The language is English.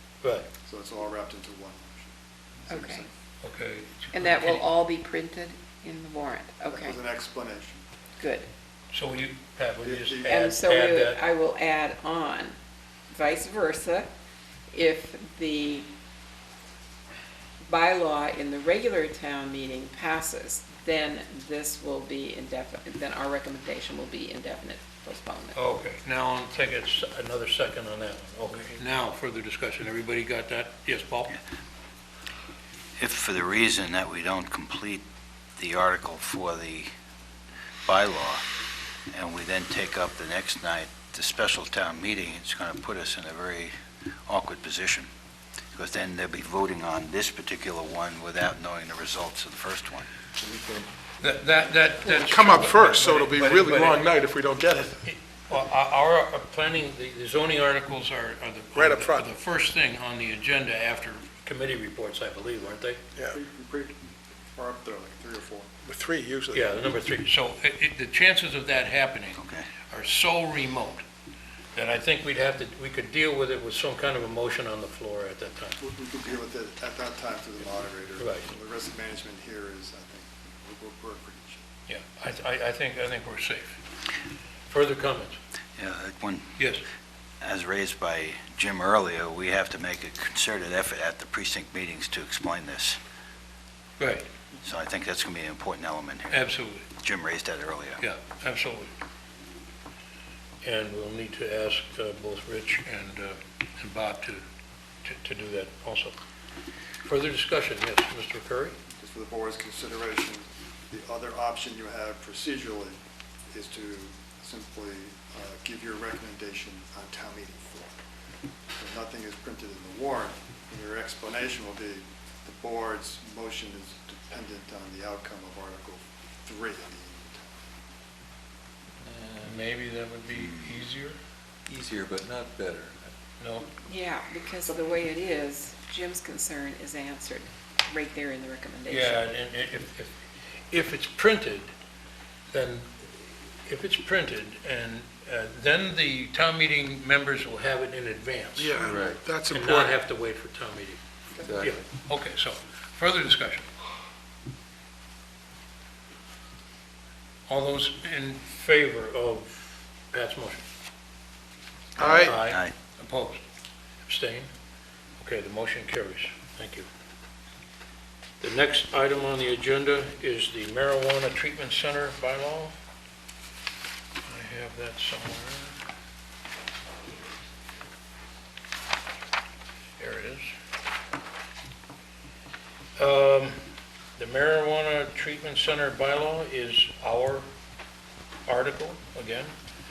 Right, So it's all wrapped into one motion. See what I'm Okay. saying? okay. And that will all be printed in the warrant, okay, That was an explanation. good. So will you, Pat, will you just add, And add so we would- that? I will add on vice versa, if the bylaw in the regular town meeting passes, then this will be indefinite, then our recommendation will be indefinite postponement. Okay, now I'll take a s- another second on that one. Okay, now further discussion. Everybody got that? Yes, Paul? If for the reason that we don't complete the article for the bylaw, and we then take up the next night, the special town meeting, it's going to put us in a very awkward position, because then they'll be voting on this particular one without knowing the results of the first one. That, that, that. that's- Come up first, so but- it'll be but- really but- long night if we don't get it. Well, Our, our planning, the the zoning articles are, are the. Right up front. are The first thing on the agenda after committee reports, I believe, aren't they? Yeah, Pretty- pretty far up there, like three or four. with three usually. Yeah, the number three. So it, it, the chances of that happening Okay. are so remote that I think we'd have to, we could deal with it with some kind of a motion on the floor at that time. We we could deal with it at that time through the moderator. Right. The risk management here is, I think, we're, we're pretty sure. Yeah, I, I, I think, I think we're safe. Further comments? Yeah, When, Yes. as raised by Jim earlier, we have to make a concerted effort at the precinct meetings to explain this. Right, So I think that's going to be an important element here. absolutely, Jim raised that earlier. yeah, absolutely. And we'll need to ask uh, both Rich and, uh, and Bob to, to- to do that also. Further discussion, yes, Mr. Curry? just for the board's consideration, the other option you have procedurally is to simply uh, give your recommendation on town meeting floor. So nothing is printed in the warrant, and your explanation will be, the board's motion is dependent on the outcome of Article 3 of the Uh, Maybe that would be easier? Easier, but not better. No? Yeah, because of the way it is, Jim's concern is answered right there in the recommendation. Yeah, and i- if, if, if it's printed, then, if it's printed, and uh, then the town meeting members will have it in advance. Yeah, Right. that's And not important. have to wait for town meeting. Exactly. Yeah, okay, so, further discussion. All those in favor of Pat's motion? All right, Aye. Aye. Opposed? Abstained? Okay, the motion carries. Thank you. The next item on the agenda is the marijuana treatment center bylaw. I have that somewhere. There it is. Um, The marijuana treatment center bylaw is our article, again.